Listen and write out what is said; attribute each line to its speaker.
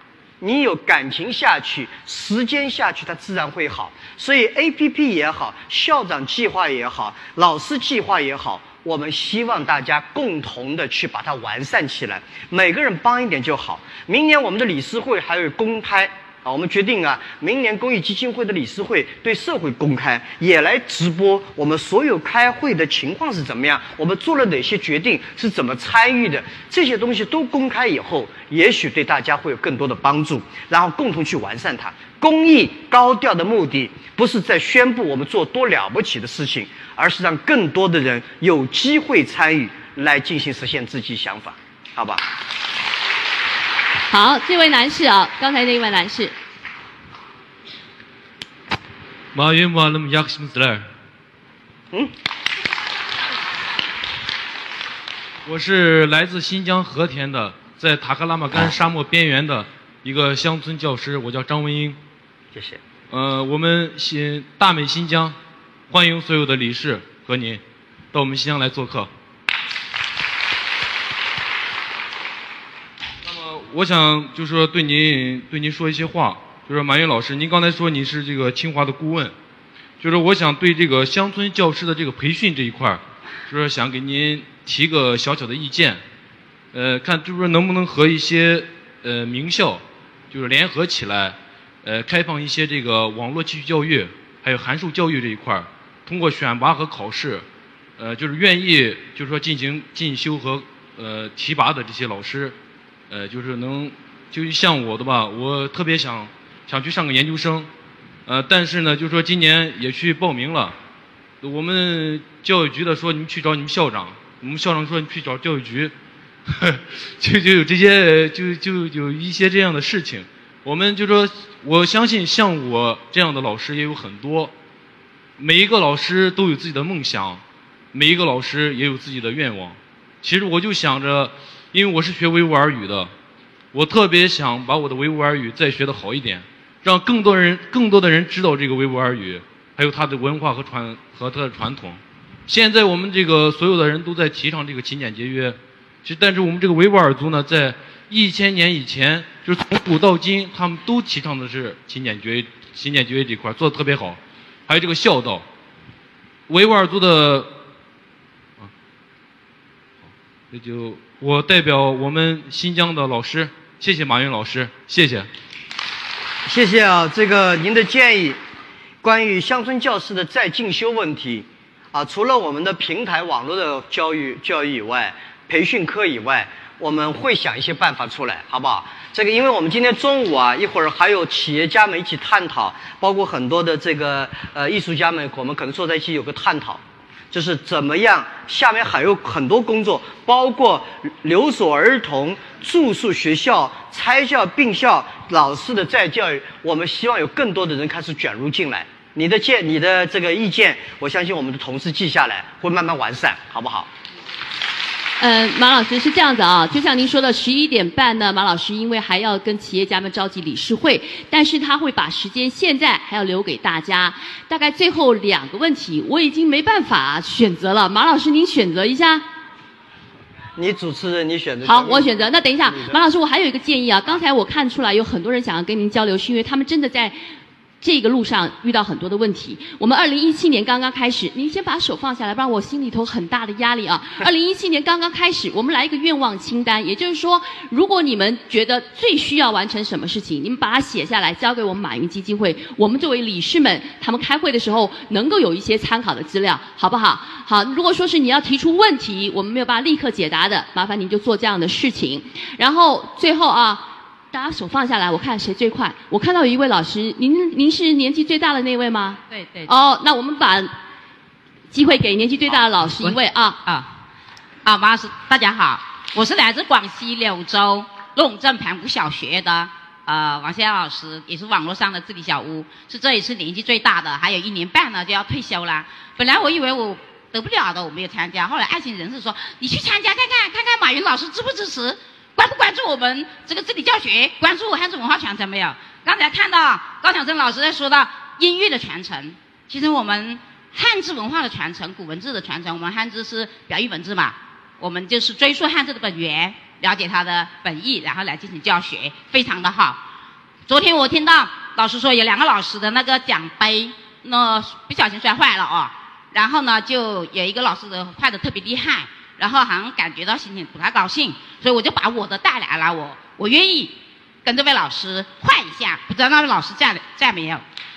Speaker 1: 你有感情下去，时间下去，他自然会好。所以 A P P 也好，校长计划也好，老师计划也好，我们希望大家共同的去把它完善起来，每个人帮一点就好。明年我们的理事会还有公开。啊，我们决定啊，明年公益基金会的理事会对社会公开，也来直播我们所有开会的情况是怎么样，我们做了哪些决定，是怎么参与的，这些东西都公开以后，也许对大家会有更多的帮助，然后共同去完善它。公益高调的目的，不是在宣布我们做多了不起的事情，而是让更多的人有机会参与，来进行实现自己想法，好吧？
Speaker 2: 好，这位男士啊，刚才那位男士。
Speaker 3: 马云马那么雅克什么字嘞？嗯。我是来自新疆和田的，在塔克拉玛干沙漠边缘的一个乡村教师，我叫张文英。
Speaker 1: 谢谢。
Speaker 3: 呃，我们新大美新疆，欢迎所有的理事和您到我们新疆来做客。我想就是说对您对您说一些话，就是马云老师，您刚才说你是这个清华的顾问，就是我想对这个乡村教师的这个培训这一块儿，就是想给您提个小小的意见，呃，看就是说能不能和一些呃名校，就是联合起来，呃，开放一些这个网络继续教育，还有函授教育这一块儿，通过选拔和考试，呃，就是愿意就是说进行进修和呃提拔的这些老师，呃，就是能就像我的吧，我特别想想去上个研究生，呃，但是呢，就说今年也去报名了，我们教育局的说你们去找你们校长，我们校长说你去找教育局，就就有这些就就有一些这样的事情，我们就说我相信像我这样的老师也有很多，每一个老师都有自己的梦想，每一个老师也有自己的愿望。其实我就想着，因为我是学维吾尔语的，我特别想把我的维吾尔语再学得好一点，让更多人、更多的人知道这个维吾尔语，还有它的文化和传和它的传统。现在我们这个所有的人都在提倡这个勤俭节约，其实但是我们这个维吾尔族呢，在一千年以前，就是从古到今，他们都提倡的是勤俭节约、勤俭节约这块做的特别好，还有这个孝道。维吾尔族的，啊，好，那就我代表我们新疆的老师，谢谢马云老师，谢谢。
Speaker 1: 谢谢啊，这个您的建议，关于乡村教师的再进修问题，啊，除了我们的平台网络的教育教育以外，培训课以外，我们会想一些办法出来，好不好？这个，因为我们今天中午啊，一会儿还有企业家们一起探讨，包括很多的这个呃艺术家们，我们可能坐在一起有个探讨。就是怎么样？下面还有很多工作，包括留守儿童、住宿学校、拆校并校、老师的再教育。我们希望有更多的人开始卷入进来。你的建、你的这个意见，我相信我们的同事记下来，会慢慢完善，好不好？
Speaker 2: 嗯，马老师是这样子啊，就像您说的，十一点半呢，马老师因为还要跟企业家们召集理事会，但是他会把时间现在还要留给大家。大概最后两个问题，我已经没办法选择了，马老师您选择一下。
Speaker 1: 你主持人，你选择。
Speaker 2: 好，我选择。那等一下，马老师，我还有一个建议啊。刚才我看出来有很多人想要跟您交流，是因为他们真的在。这个路上遇到很多的问题。我们二零一七年刚刚开始，您先把手放下来，不然我心里头很大的压力啊。二零一七年刚刚开始，我们来一个愿望清单，也就是说，如果你们觉得最需要完成什么事情，你们把它写下来，交给我们马云基金会。我们作为理事们，他们开会的时候能够有一些参考的资料，好不好？好，如果说是你要提出问题，我们没有办法立刻解答的，麻烦您就做这样的事情。然后最后啊。大家手放下来，我看谁最快。我看到有一位老师，您您是年纪最大的那位吗？
Speaker 4: 对对。
Speaker 2: 哦，那我们把机会给年纪最大的老师一位啊
Speaker 4: 啊啊！马老师，大家好，我是来自广西柳州龙镇盘古小学的呃王先老师，也是网络上的治理小屋，是这一次年纪最大的，还有一年半呢就要退休了。本来我以为我得不了的，我没有参加。后来爱心人士说，你去参加看看，看看马云老师支不支持。关不关注我们这个治理教学？关注汉字文化传承没有？刚才看到高晓珍老师在说到音乐的传承，其实我们汉字文化的传承、古文字的传承，我们汉字是表意文字嘛，我们就是追溯汉字的本源，了解它的本意，然后来进行教学，非常的好。昨天我听到老师说有两个老师的那个奖杯，那不小心摔坏了哦，然后呢就有一个老师的坏的特别厉害。然后好像感觉到心情不太高兴，所以我就把我的带来了。我我愿意跟这位老师换一下，不知道那位老师在在没有？